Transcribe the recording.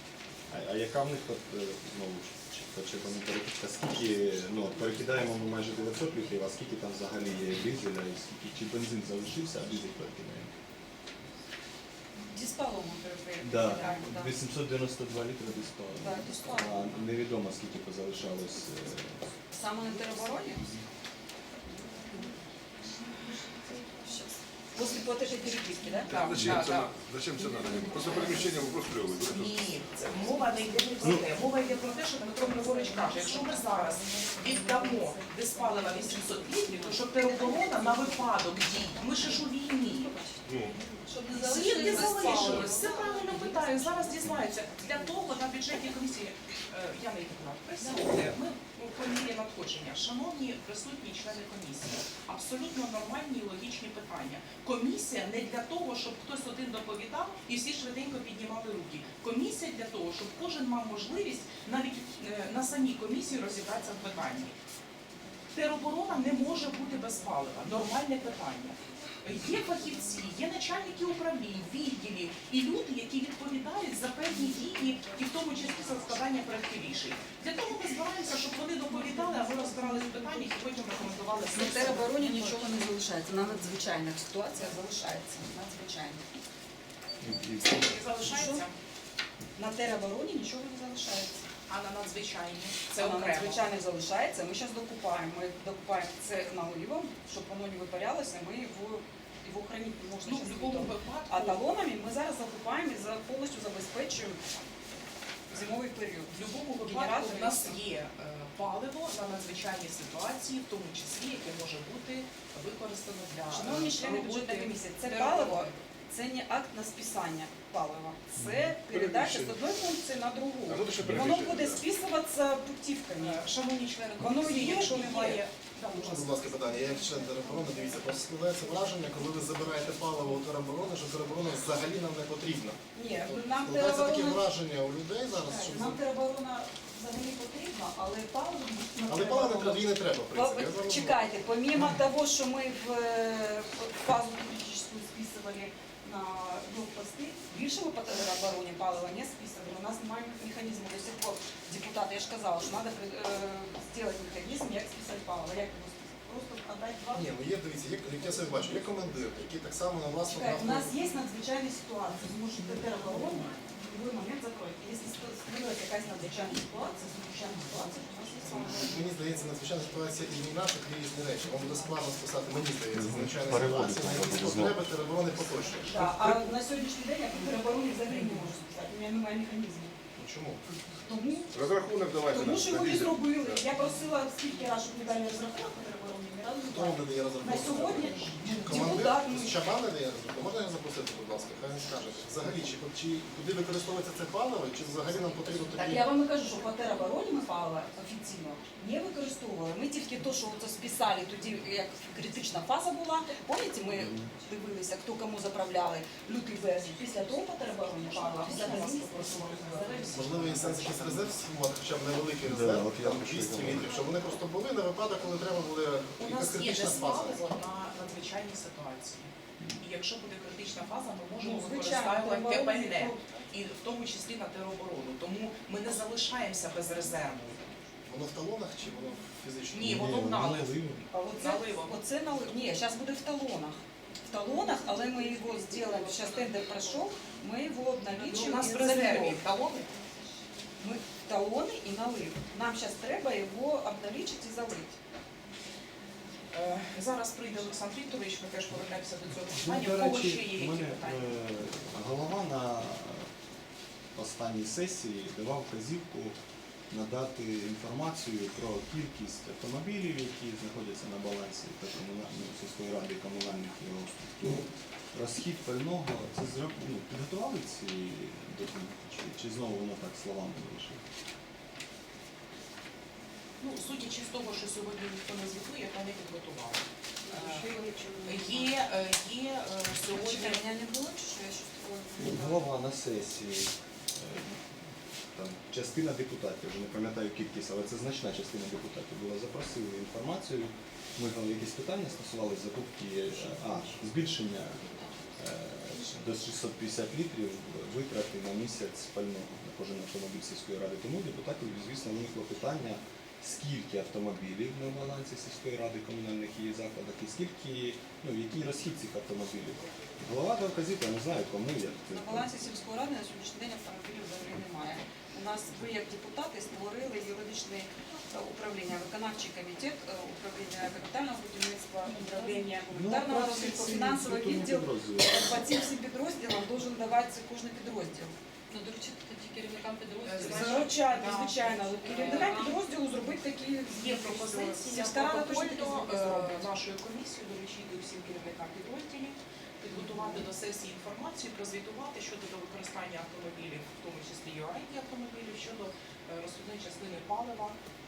А, а яка в них от, е, знову ж чи- хоча перекидка, скільки, ну, перекидаємо ми майже 900 літрів, а скільки там взагалі є дизеля, і скільки, чи бензин залишився, а дизель перекидаємо? Діспалом ми Да, перекидаємо, да. 892 літри диспалу. Да, диспалу. А невідомо скільки позалишалось. е, Саме на теробороні? После платежа переписки, да? Так, Зачем це надо? Зачем це надо? Просто переміщення вопрос кльовий. Ні, це мова не йде не про те. Мова йде про те, що Дмитро Григорович каже, якщо ми зараз віддамо диспалива 800 літрів, то що тероборона на випадок дій, ми ще ж у війні. Ну, Щоб не залишилось не без залишилось. Все правильно питаю. Зараз дізнаються. Для того на бюджетній комісії, е, я не присутні, ми ну, по надходження. Шановні присутні члени комісії, абсолютно нормальні і логічні питання. Комісія не для того, щоб хтось один доповідав і всі швиденько піднімали руки. Комісія для того, щоб кожен мав можливість навіть е, на самій комісії розібратися в питанні. Тероборона не може бути без палива. Нормальне питання. Є фахівці, є начальники управлінь, відділів і люди, які відповідають за певні дії, і в тому числі за складання проєктів рішень. Для того ми збираємося, щоб вони доповідали, а ми розбиралися в питаннях і потім рекомендували На теробороні нічого не залишається. На надзвичайних ситуаціях залишається. І- І залишається, На теробороні нічого не залишається. а на надзвичайні це Це на окремо. надзвичайних залишається. Ми зараз докупаємо. Ми докупаємо це наливом, щоб воно не випарялося, ми його, його хранити не можна. Ну, в будь-якому випадку. А талонами ми зараз закупаємо і за повністю забезпечуємо зимовий період. В будь-якому випадку в нас є е, паливо на надзвичайні ситуації, в тому числі, яке може бути використано для Шановні е, члени роботи бюджетної комісії, це для паливо, це не акт на списання палива. Це передача з одної функції на другу. А тут ще І Воно буде да. списуватися путівками. Е, Шановні члени Воно комісії, є якщо і є. немає Можна, будь ласка, питання. Я як член тероборони, дивіться, просто складається враження, коли ви забираєте паливо у тероборони, що тероборона взагалі нам не потрібна. Ні, ну, тобто нам Складається таке враження у людей зараз, що Нам тероборона взагалі потрібна, але паливо... але паливо тероборону- їй не треба, в принципі. Чекайте, помімо того, що ми в э, фазу критическую списывали на ну, блокпосты. Більшого по обороне палива не списано. У нас немає механізму до сих пор. Депутати, я ж казала, що треба э, сделать механизм, як списати паливо. Як? Просто отдать два. Ні, ну є, дивіться, є, як я себе бачу, є командир, який так само на власному... Чекай, у нас є надзвичайні ситуації, тому що ТТР оборони в будь-який момент закроють. Якщо становиться якась надзвичайна ситуація, звичайна ситуація, Мені здається, надзвичайна ситуація і війна це дві різні речі. Вам буде складно списати, мені здається, звичайна Переводити ситуація, на якісь потреби тероборони поточні. А на сьогоднішній день я тероборони взагалі не можу списати, у мене немає механізму. Чому? Тому, розрахунок давайте тому що ми його не зробили. Я просила скільки разів, щоб не дали розрахунок по дали. надає На розрахунок? сьогодні Командир депутат ну, Чабан надає розрахунок? Можна його запросити, будь ласка, хай він скаже. Взагалі, чи, чи куди використовується це паливо, чи взагалі нам потрібно Так я вам і кажу, що по теробороні ми палива офіційно не використовували. Ми тільки то, що це списали тоді, як критична фаза була. Пам'ятаєте, ми дивилися, хто кому заправляли лютий березень. Після того теробороні палива взагалі не використовували. Можливо, є сенс якийсь резерв сформувати, хоча б невеликий резерв, от я там хочу 200 сказати. літрів, щоб вони просто були на випадок, коли треба буде У нас є критична фаза. на надзвичайні ситуації. І якщо буде критична фаза, ми можемо Ну, звичайно, використовувати пальне, і в тому числі на тероборону. Тому ми не залишаємося без резерву. Воно в талонах чи воно фізично? Ні, воно в налив. А оце, Наливом. оце. Ні, зараз буде в талонах. В талонах, але ми його зробимо, зараз тендер пройшов, ми його Ну, обналічимо у нас і в резерві талони. Ми талони і налив. Нам зараз треба його обналічити і залити. Е, Зараз прийде Олександр Вікторович, ми теж повернемося до цього Ну, питання. до У кого ще є які мене питання? е, голова на останній сесії давав вказівку надати інформацію про кількість автомобілів, які знаходяться на балансі та комуна- ну, сільської ради комунальних його структур. Розхід пального, це зроб- ну, підготували ці документи, чи, чи знову воно так словами вирішили? Ну, судячи з того, що сьогодні ніхто не звітує, то не підготували. Е, Є, е, є е, сьогодні. Чекай, меня не было, что я щось такое Ну, Голова на сесії, там, частина депутатів, вже не пам'ятаю кількість, але це значна частина депутатів була, запросили інформацію. Ми там якісь питання стосувалися закупки, а, збільшення е, до 650 літрів витрати на місяць пального на кожен автомобіль сільської ради. Тому депутатів, звісно, виникло питання, скільки автомобілів на балансі сільської ради комунальних її закладах і скільки, ну, який розхід цих автомобілів. Голова дав вказівку, я не знаю кому, як це. На балансі сільської ради на сьогоднішній день автомобілів взагалі немає. У нас ви як депутати створили юридичне е, управління, виконавчий комітет, е, управління капітального будівництва, управління гуманітарного розвитку, фінансовий відділ. По цим всім підрозділам должен даватися кожен підрозділ. Ну, доручити тоді керівникам підрозділів. Значить, Звичайно, да. звичайно, але керівникам підрозділу зробити такі Є точно такі протокольно е, нашої комісії доручити усім керівникам підрозділів, підготувати до сесії інформацію, прозвітувати щодо до використання автомобілів, в тому числі і автомобілів, щодо е, розсудної частини палива.